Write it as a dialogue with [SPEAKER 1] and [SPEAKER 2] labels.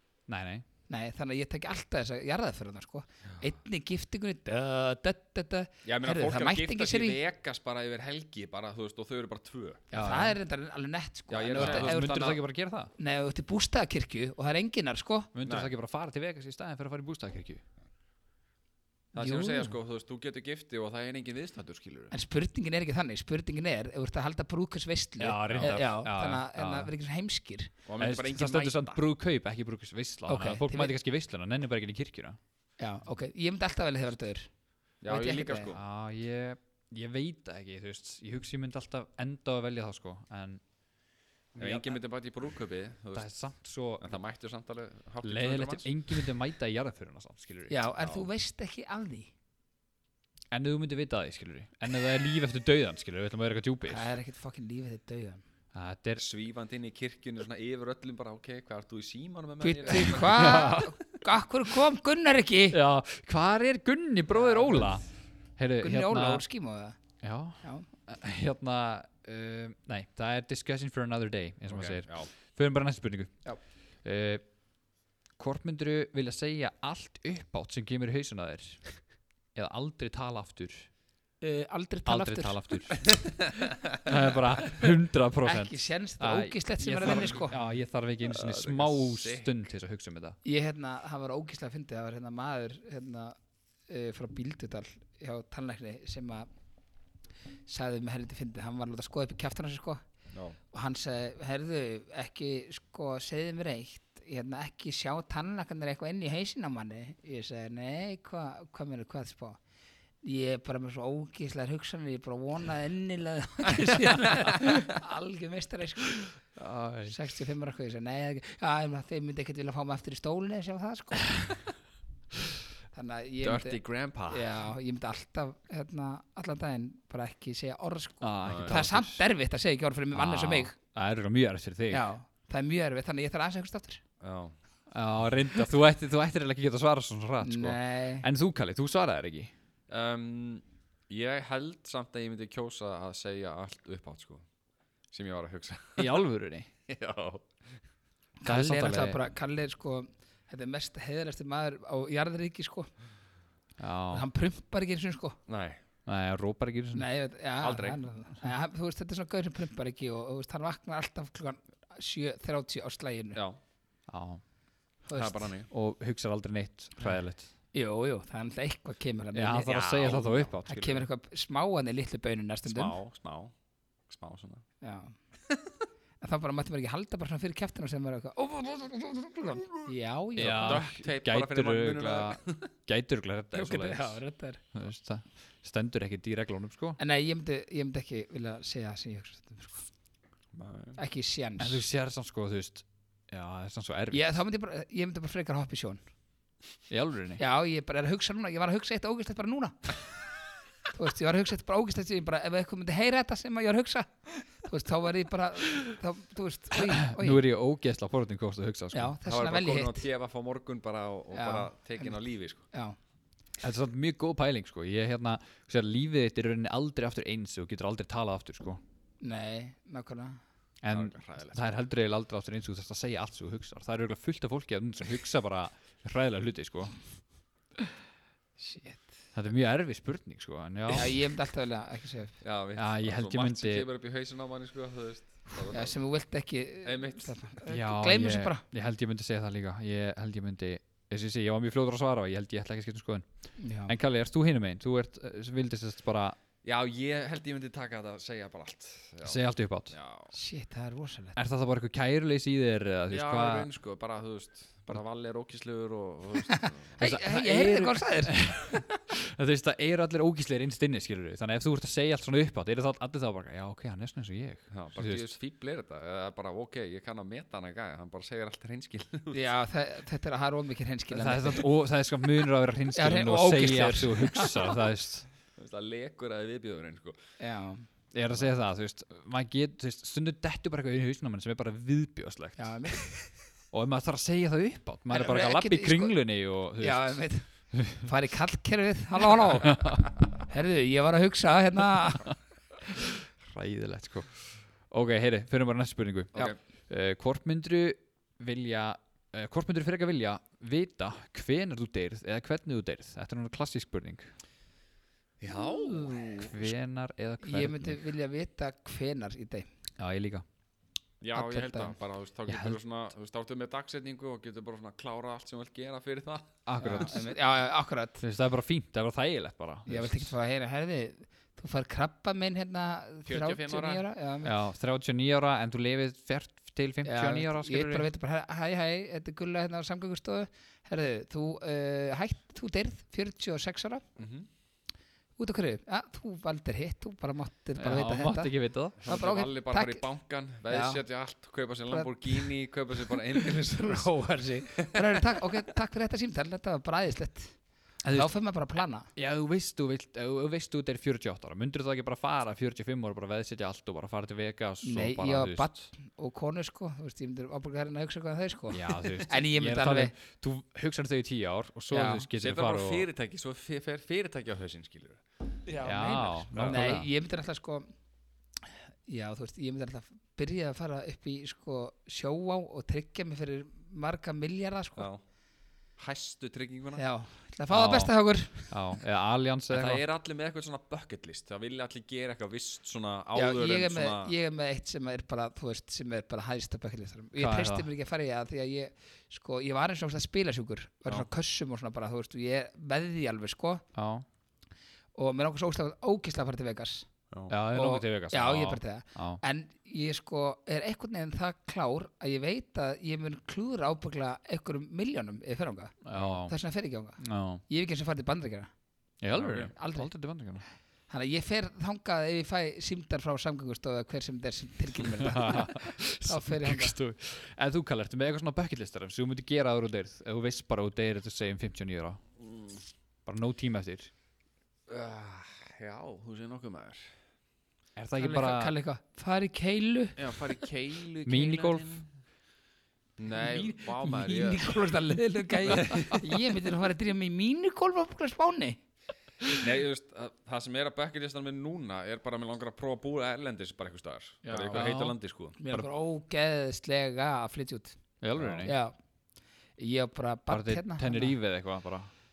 [SPEAKER 1] Nei, nei
[SPEAKER 2] Nei, þannig að ég tekja alltaf þessa jarðaföruna, sko Einni giftingunni, da, da, da, da
[SPEAKER 3] Já, ég meina,
[SPEAKER 2] Heyrðu,
[SPEAKER 3] fólk
[SPEAKER 2] það
[SPEAKER 3] er að
[SPEAKER 2] mætti
[SPEAKER 3] gifta
[SPEAKER 2] ekki sér
[SPEAKER 3] sér í
[SPEAKER 2] í-
[SPEAKER 3] Vegas bara yfir helgi bara, þú veist, og þau eru bara tvö
[SPEAKER 1] Já,
[SPEAKER 2] Það er reyndar alveg nett, sko
[SPEAKER 3] Já, ég er
[SPEAKER 2] En ef
[SPEAKER 3] að
[SPEAKER 2] þú
[SPEAKER 3] segja,
[SPEAKER 2] ert-
[SPEAKER 3] þú veist,
[SPEAKER 1] Myndur
[SPEAKER 2] ef þú ert-
[SPEAKER 1] það
[SPEAKER 3] annað-
[SPEAKER 1] ekki bara gera það?
[SPEAKER 2] Nei, ef þú ert í bústaðakirkju og það er enginar, sko
[SPEAKER 1] Myndur það
[SPEAKER 3] Nei.
[SPEAKER 1] ekki bara fara til Vegas í staðin fyrir að fara í bústæðakirkju?
[SPEAKER 3] Það sem
[SPEAKER 2] Jú.
[SPEAKER 3] að segja, sko, þú veist, þú getur gifti og það er engin viðstættur, skilur
[SPEAKER 2] En spurningin er ekki þannig, spurningin er ef þú ert að halda brúkusveistlu
[SPEAKER 1] Já, reyndar.
[SPEAKER 2] já,
[SPEAKER 1] Já, já,
[SPEAKER 2] þannig að-
[SPEAKER 1] já.
[SPEAKER 2] en það verður ekki svona heimskir
[SPEAKER 3] Og það
[SPEAKER 2] eh,
[SPEAKER 3] myndir bara
[SPEAKER 1] Það
[SPEAKER 3] engin
[SPEAKER 1] stendur samt
[SPEAKER 3] mæta
[SPEAKER 1] brúðkaup, ekki brúðkaupsveisla
[SPEAKER 2] Ok,
[SPEAKER 1] okay, Fólk
[SPEAKER 2] þið
[SPEAKER 1] mæti kannski í veisluna, nennir bara ekki inn í kirkjuna
[SPEAKER 2] Já, ok, ég myndi alltaf velja þegar það er
[SPEAKER 3] Já,
[SPEAKER 2] veit ég
[SPEAKER 3] ég
[SPEAKER 2] ekki
[SPEAKER 3] líka,
[SPEAKER 2] það.
[SPEAKER 3] sko
[SPEAKER 1] Já, ég, ég veit það ekki, þú veist Ég hugsi ég myndi alltaf enda á að velja það sko En
[SPEAKER 3] Ef engin myndir bara í brúköpi, þú
[SPEAKER 1] það
[SPEAKER 3] veist
[SPEAKER 1] er samt svo
[SPEAKER 3] En það mættu samt alveg hátt í 200
[SPEAKER 1] leiðilegt
[SPEAKER 3] manns.
[SPEAKER 1] ef enginn myndi mæta í jarðaföruna samt, skilur
[SPEAKER 2] Já, en þú veist ekki af því
[SPEAKER 1] En ef þú myndi vita það, skilur En ef það er líf eftir dauðan, skilur við ætlum að vera eitthvað djúpir
[SPEAKER 2] Það er ekkert fokkin lífið þitt dauðan
[SPEAKER 1] Þetta er
[SPEAKER 3] svífandi inn í kirkjunni svona yfir öllum bara ok, hvað ert þú í símanum með mér?
[SPEAKER 2] Býttu, hvað? Akkur kom Gunnar ekki?
[SPEAKER 1] Já, hvar er Gunni, bróðir Óla? Heyrðu,
[SPEAKER 2] Gunni
[SPEAKER 1] hérna-
[SPEAKER 2] Óla úr skímu það
[SPEAKER 1] Já,
[SPEAKER 2] Já,
[SPEAKER 1] hérna um, Nei, uh, það er discussion for another day eins og
[SPEAKER 3] Ok,
[SPEAKER 1] maður segir
[SPEAKER 3] já.
[SPEAKER 1] Fyrir bara að næstu spurningu
[SPEAKER 2] Já.
[SPEAKER 1] Eh, Hvort myndur vilja segja allt uppátt sem kemur í hausuna þér eða aldrei tala aftur
[SPEAKER 2] uh, aldrei tala
[SPEAKER 1] Aldrei
[SPEAKER 2] aftur
[SPEAKER 1] tala aftur Það er bara 100%
[SPEAKER 2] ekki séns,
[SPEAKER 1] Æ,
[SPEAKER 2] það er ógíslegt sem
[SPEAKER 1] ég
[SPEAKER 2] er að
[SPEAKER 1] þarf-
[SPEAKER 2] vinni sko
[SPEAKER 1] Já, ég þarf ekki einu
[SPEAKER 3] Það
[SPEAKER 1] sinni
[SPEAKER 3] er
[SPEAKER 1] smá
[SPEAKER 3] eitthvað sick.
[SPEAKER 1] stund til þess að hugsa um þetta
[SPEAKER 2] ég hérna, það var ógíslega fyndið það var hérna maður hérna uh, frá Bíldudal hjá tannleikni sem að sagði með helviti fyndið, hann var að láta skoða upp í kjæftan hans sko
[SPEAKER 3] Já.
[SPEAKER 2] og hann sagði, herðu, ekki sko, segðu mér eitt hérna, ekki sjá tannleikarnir eitthvað inn í hausin á manni ég sagði, nei, hvað hva mér er hvað spá ég er bara með svo ógíslega hugsanir ég bara vonaði ennilega algjör meistari sko 65 ára hvað ég segi, nei, það er ekki- já, ég meina, þeir myndi ekkert vilja fá mig aftur í stólinu sem það sko þannig að ég
[SPEAKER 3] Dirty
[SPEAKER 2] myndi,
[SPEAKER 3] Grandpa
[SPEAKER 2] já, ég myndi alltaf hérna, allan daginn bara ekki segja orð sko.
[SPEAKER 1] ah,
[SPEAKER 3] ekki Ah,
[SPEAKER 2] það er samt erfitt að segja ekki orð fyrir mig annars og mig
[SPEAKER 1] Það er örugglega mjög erfitt fyrir þig
[SPEAKER 2] já, það er mjög erfitt, þannig að ég þarf aðeins eitthvað aftur
[SPEAKER 3] Já.
[SPEAKER 1] Já, reynda, þú ættir, þú ættir eiginlega ekki að geta svarað svona rætt sko.
[SPEAKER 2] nei,
[SPEAKER 1] En þú Kalli, þú svaraðir ekki
[SPEAKER 3] Um, ég held samt að ég myndi kjósa að segja allt uppátt sko sem ég var að hugsa
[SPEAKER 1] Í alvörunni
[SPEAKER 3] Já,
[SPEAKER 1] Það er
[SPEAKER 2] Kalli er
[SPEAKER 1] samt
[SPEAKER 2] alltaf
[SPEAKER 1] alveg-
[SPEAKER 2] bara Kalli er sko, þetta er mest heiðalæsti maður á jarðaríki sko
[SPEAKER 1] Já,
[SPEAKER 2] hann prumpar ekki eins og sko
[SPEAKER 3] nei
[SPEAKER 1] nei, hann rópar ekki einu sinni.
[SPEAKER 2] Nei, ég veit- já,
[SPEAKER 3] Mm. Aldrei.
[SPEAKER 2] hann, ja, þú veist, þetta er svona gauður sem prumpar ekki og, og þú veist, hann vaknar alltaf klukkan 7.30 á slæginu
[SPEAKER 3] Já,
[SPEAKER 1] Já,
[SPEAKER 2] Þú
[SPEAKER 3] það
[SPEAKER 2] veist.
[SPEAKER 3] er bara hannig
[SPEAKER 1] og hugsar aldrei neitt hræðilegt
[SPEAKER 2] Jú, jú, það er alltaf eitthvað kemur hann
[SPEAKER 1] Já, hann
[SPEAKER 2] það,
[SPEAKER 1] þarf að segja það þá uppátt
[SPEAKER 2] það
[SPEAKER 1] skilurðu.
[SPEAKER 2] kemur eitthvað smáan í litlu baunum
[SPEAKER 3] Smá,
[SPEAKER 2] næstundum
[SPEAKER 3] smá, smá svona
[SPEAKER 2] Já En þá bara mætti maður ekki halda bara svona fyrir kjæftinu sem var eitthvað Já, já,
[SPEAKER 1] Já,
[SPEAKER 3] Duct tape bara fyrir
[SPEAKER 1] gætur
[SPEAKER 3] munninn
[SPEAKER 1] ögla Gætur ögla þetta
[SPEAKER 2] já,
[SPEAKER 1] er svoleiðis.
[SPEAKER 2] já, þetta er
[SPEAKER 1] Þú veist, Það stendur ekki í reglunum sko
[SPEAKER 2] En nei, ég myndi, ég myndi ekki vilja segja það sem ég hugsa stundum, sko.
[SPEAKER 3] Nei.
[SPEAKER 2] Ekki séns
[SPEAKER 1] En þú sér samt sko, þú veist Já, það er samt svo erfitt
[SPEAKER 2] Já, þá myndi ég bara, ég myndi bara frekar hoppa í sjón
[SPEAKER 1] Í alvörinni
[SPEAKER 2] Já, ég bara er að hugsa núna, ég var að hugsa eitt ógæstlegt bara núna Þú veist, ég var að hugsa eitt bara ógæstlegt ég bara, ef eitthvað myndi heyra þetta sem að ég var að hugsa Þú veist, þá var ég bara, þá, þú veist, oi, oi
[SPEAKER 1] Nú er ég ógeðsla fórhundin hvort þú hugsa
[SPEAKER 2] Já,
[SPEAKER 1] sko.
[SPEAKER 2] þess vegna vel ég
[SPEAKER 3] komin á
[SPEAKER 2] hitt
[SPEAKER 3] TFF á morgun bara og, og
[SPEAKER 2] Já,
[SPEAKER 3] bara tekin á lífi sko
[SPEAKER 2] Já,
[SPEAKER 1] Þetta er samt mjög góð pæling sko Ég hérna, þú sér lífið þitt er í rauninni aldrei aftur eins og þú getur aldrei talað aftur sko
[SPEAKER 2] nei, nákvæmlega
[SPEAKER 1] En
[SPEAKER 3] Það er hræðilegt.
[SPEAKER 1] það er heldur eiginlega aldrei aftur eins og þú þarfst að segja allt sem þú hugsar Það er örugglega fullt af fólki að sem hugsa bara hræðilega hluti sko
[SPEAKER 2] Shit
[SPEAKER 1] Þetta er mjög erfið spurning sko En já,
[SPEAKER 2] Já, ég myndi alltaf vilja ekki segja upp
[SPEAKER 3] Já, við,
[SPEAKER 1] Já, ég held ég
[SPEAKER 3] Það
[SPEAKER 1] myndi-
[SPEAKER 3] kemur upp í hausin á manni sko, þú veist Það var
[SPEAKER 2] Já,
[SPEAKER 3] það.
[SPEAKER 2] sem þú vilt ekki eh,
[SPEAKER 3] Einmitt.
[SPEAKER 1] já
[SPEAKER 2] Gleimur
[SPEAKER 1] ég,
[SPEAKER 2] þessu bara
[SPEAKER 1] ég held ég myndi segja það líka Ég held ég myndi, þess að ég segi, ég var mjög fljóður að svara og Ég held ég ætla ekki að skipta um skoðun
[SPEAKER 2] Já,
[SPEAKER 1] En Kalli, erst þú hinum einn? Þú ert, eh, vildist þess bara
[SPEAKER 3] Já, ég held ég myndi taka þetta að segja bara allt Já,
[SPEAKER 1] segja allt upp átt
[SPEAKER 3] já.
[SPEAKER 2] shit, það er rosalegt
[SPEAKER 1] Er það það bara eitthvað kæruleysi í þér? eða, þú
[SPEAKER 3] já
[SPEAKER 1] veist,
[SPEAKER 3] í
[SPEAKER 1] hvað- Mm.
[SPEAKER 3] raun sko, bara þú veist bara valið er ókíslegur og þú veist
[SPEAKER 2] Hei,
[SPEAKER 1] það-
[SPEAKER 2] hei,
[SPEAKER 1] það
[SPEAKER 2] ég heyrði
[SPEAKER 1] eru-
[SPEAKER 2] hvað það er
[SPEAKER 1] En Þú veist, það eru allir ógísleir innst inni, skilur við Þannig að ef þú ert að segja allt svona upp átt Eru það allir þá bara, já ok, hann er svona eins og ég
[SPEAKER 3] Já,
[SPEAKER 1] Þú
[SPEAKER 3] bara
[SPEAKER 1] veist.
[SPEAKER 3] djöðs fíblir þetta eða bara ok, ég kann að meta hana gæja hann bara segir allt reynskil
[SPEAKER 2] Já, það, þetta er að hafa ómikið hreinskil
[SPEAKER 1] Það er, samt, og, það er sko munur að vera
[SPEAKER 2] Já, hrein-
[SPEAKER 1] hreinskilin og,
[SPEAKER 2] og
[SPEAKER 1] segja
[SPEAKER 2] ógeðslegur.
[SPEAKER 1] allt sem þú hugsa Það veist,
[SPEAKER 3] það lekur að viðbjöður einn sko
[SPEAKER 2] Já,
[SPEAKER 1] ég er að segja það Þú veist, maður get, þú veist, stundum dettur bara eitthvað í hausnáman sem er bara viðbjóðslegt
[SPEAKER 2] já, einmitt.
[SPEAKER 1] Og ef maður þarf að segja það upp átt Maður
[SPEAKER 2] En
[SPEAKER 1] er bara eitthvað að
[SPEAKER 2] ekki-
[SPEAKER 1] labba í
[SPEAKER 2] sko-
[SPEAKER 1] kringlunni og, þú
[SPEAKER 2] já,
[SPEAKER 1] veist,
[SPEAKER 2] ég veit Fari kallkerfið, halló, halló Herðu, ég var að hugsa hérna
[SPEAKER 1] Ræðilegt, sko Ok, heyri, fyrir bara að næstu spurningu
[SPEAKER 2] Já.
[SPEAKER 3] Ok.
[SPEAKER 1] uh, Hvort myndiru vilja uh, Hvort myndiru fyrir ekki vilja vita hvenar þú deyrð eða hvernig þú deyrð Þetta er núna klassísk spurning
[SPEAKER 3] Já,
[SPEAKER 1] Hvenar eða hvernig
[SPEAKER 2] Ég myndi vilja vita hvenar í dag
[SPEAKER 1] Já, ég líka
[SPEAKER 3] já
[SPEAKER 2] Allan
[SPEAKER 3] ég held það
[SPEAKER 2] daginn.
[SPEAKER 3] bara, þú veist, þá
[SPEAKER 1] Ég
[SPEAKER 3] getur
[SPEAKER 1] held-
[SPEAKER 3] þú svona, þú veist, þá ertu með dagsetningu og getur bara svona klára allt sem þú vilt gera fyrir það
[SPEAKER 1] Akkurat
[SPEAKER 2] Já, einmitt. já, já, akkurat
[SPEAKER 1] Þú veist, það er bara fínt, það er bara þægilegt bara
[SPEAKER 2] Ég vilt ekki fara að heyra, herði Þú far krabba minn hérna
[SPEAKER 3] 45 ára.
[SPEAKER 2] 39 ára Já, einmitt.
[SPEAKER 1] Já, 39 ára en þú lifið fjart til 59 ára
[SPEAKER 2] Ég
[SPEAKER 1] skilur
[SPEAKER 2] vil bara vita bara, hæ, hæ, þetta er gulla hérna á samgöngustofu Herðu, þú uh, hætt, þú deyrð 46 ára
[SPEAKER 1] Mhm.
[SPEAKER 2] Út af hverju, ja, þú valdir hitt Þú bara máttir bara
[SPEAKER 1] Já,
[SPEAKER 2] vita
[SPEAKER 1] mátt
[SPEAKER 2] þetta
[SPEAKER 1] ekki vita það
[SPEAKER 2] Það er bara, ok,
[SPEAKER 3] Valli bara
[SPEAKER 2] takk.
[SPEAKER 3] bara í bankan, veðsetja allt kaupa sér
[SPEAKER 2] Bara-
[SPEAKER 3] Lamborghini, kaupa sér bara einbílis
[SPEAKER 2] Róar sig bara, herðu, takk, Ok, takk fyrir þetta símtal, þetta var bara aðeinslegt
[SPEAKER 1] En þú
[SPEAKER 2] Þá
[SPEAKER 1] veist-
[SPEAKER 2] fyrir maður bara að plana
[SPEAKER 1] Já, þú veist, þú, vilt, ef þú veist þú er 48 ára Mundur þú ekki bara fara 45 ára bara veðsetja allt og bara fara til Vegas og
[SPEAKER 2] Nei,
[SPEAKER 1] bara,
[SPEAKER 2] ég
[SPEAKER 1] þú
[SPEAKER 2] var
[SPEAKER 1] veist-
[SPEAKER 2] bann og konu sko Þú veist, ég myndir ábúrga hérna að hugsa hvað þau sko
[SPEAKER 1] Já, þú veist
[SPEAKER 2] En ég myndi
[SPEAKER 1] er að tala
[SPEAKER 2] alveg-
[SPEAKER 1] um, Þú hugsaður þau í 10 ár og svo
[SPEAKER 2] Já.
[SPEAKER 1] þú veist getur
[SPEAKER 3] Setur
[SPEAKER 1] þú
[SPEAKER 3] bara
[SPEAKER 1] fara og
[SPEAKER 3] fyrirtæki, svo fe- fer fyrirtæki á hausinn skilur
[SPEAKER 1] Já,
[SPEAKER 2] Nei,
[SPEAKER 1] nákvæmlega
[SPEAKER 2] ég myndi alltaf sko Já, þú veist, ég myndi alltaf byrja að fara upp í sko, sjóá og tryggja mig fyrir marga miljardar sko.
[SPEAKER 3] Já. hæstu trygginguna
[SPEAKER 2] Já, ætla að fá það
[SPEAKER 1] Já.
[SPEAKER 2] besta hjá okkur
[SPEAKER 1] Já, eða Allianz
[SPEAKER 3] En
[SPEAKER 1] eða
[SPEAKER 3] það
[SPEAKER 1] eitthvað
[SPEAKER 3] er allir með eitthvað svona bucket list það vilja allir gera eitthvað vist svona
[SPEAKER 2] Já,
[SPEAKER 3] áður
[SPEAKER 2] ég
[SPEAKER 3] en
[SPEAKER 2] er, með,
[SPEAKER 3] svona
[SPEAKER 2] ég er með eitt sem er bara, þú veist, sem er bara hæðist að bæklistarum. Ég
[SPEAKER 1] Hvað er
[SPEAKER 2] treysti
[SPEAKER 1] það?
[SPEAKER 2] mér ekki að fara í það því að ég, sko, ég var eins og það spilasjúkur, var
[SPEAKER 3] Já.
[SPEAKER 2] svona kössum og svona bara, þú veist, og ég veði alveg, sko,
[SPEAKER 1] Já,
[SPEAKER 2] og mér langar svo ógeðslega- ógeðslega að fara til Vegas.
[SPEAKER 1] já, það er
[SPEAKER 2] Og-
[SPEAKER 1] langar til Vegas
[SPEAKER 2] Já, ég er bara til það.
[SPEAKER 1] Já,
[SPEAKER 2] En ég sko er einhvern veginn það klár að ég veit að ég mun klúðra ábyggla einhverjum miljónum ef ég fer ánga.
[SPEAKER 1] já,
[SPEAKER 2] Þess vegna fer ég ekki ánga.
[SPEAKER 1] já
[SPEAKER 2] Ég hef ekki eins og farið til bandaríkjara.
[SPEAKER 1] Ég alveg
[SPEAKER 3] Ok.
[SPEAKER 2] Aldrei.
[SPEAKER 1] Aldrei til bandingarna
[SPEAKER 2] Þannig að ég fer þangað ef ég fæ símdar frá samgöngustofu eða hver sem þetta er sem tilkynir mér þetta. Þá fer ég þangað.
[SPEAKER 1] En þú kallar, ertu með eitthvað svona bucket listar sem þú myndir gera áður og deyrð ef þú veist bara að þú deyrð þetta um segjum 59 ára bara no tíma eftir
[SPEAKER 3] Ah, já, þú sé nokkuð maður
[SPEAKER 1] Er það ekki bara
[SPEAKER 2] Kalli eitthvað, fari keilu.
[SPEAKER 3] Já, fara í keilu
[SPEAKER 1] Mínigolf.
[SPEAKER 3] keila- Nei, vá maður ég,
[SPEAKER 2] Mínigolf er það leðilega gæði. Ég myndi nú fara að drýja mig í mínigolf á okkur spáni.
[SPEAKER 3] Nei, þú veist, að- það sem er að bucket listan minn núna er bara að mér langar að prófa að búa erlendis bara eitthvað staðar,
[SPEAKER 1] Já.
[SPEAKER 3] bara eitthvað
[SPEAKER 2] Já.
[SPEAKER 3] heita landi sko
[SPEAKER 2] Mér er bara ógeðslega að flytja út.
[SPEAKER 1] Í alveg,
[SPEAKER 2] Já. Ég var bara
[SPEAKER 1] bara
[SPEAKER 2] barn
[SPEAKER 1] til
[SPEAKER 2] hérna.
[SPEAKER 1] Tenerife eða eitthvað bara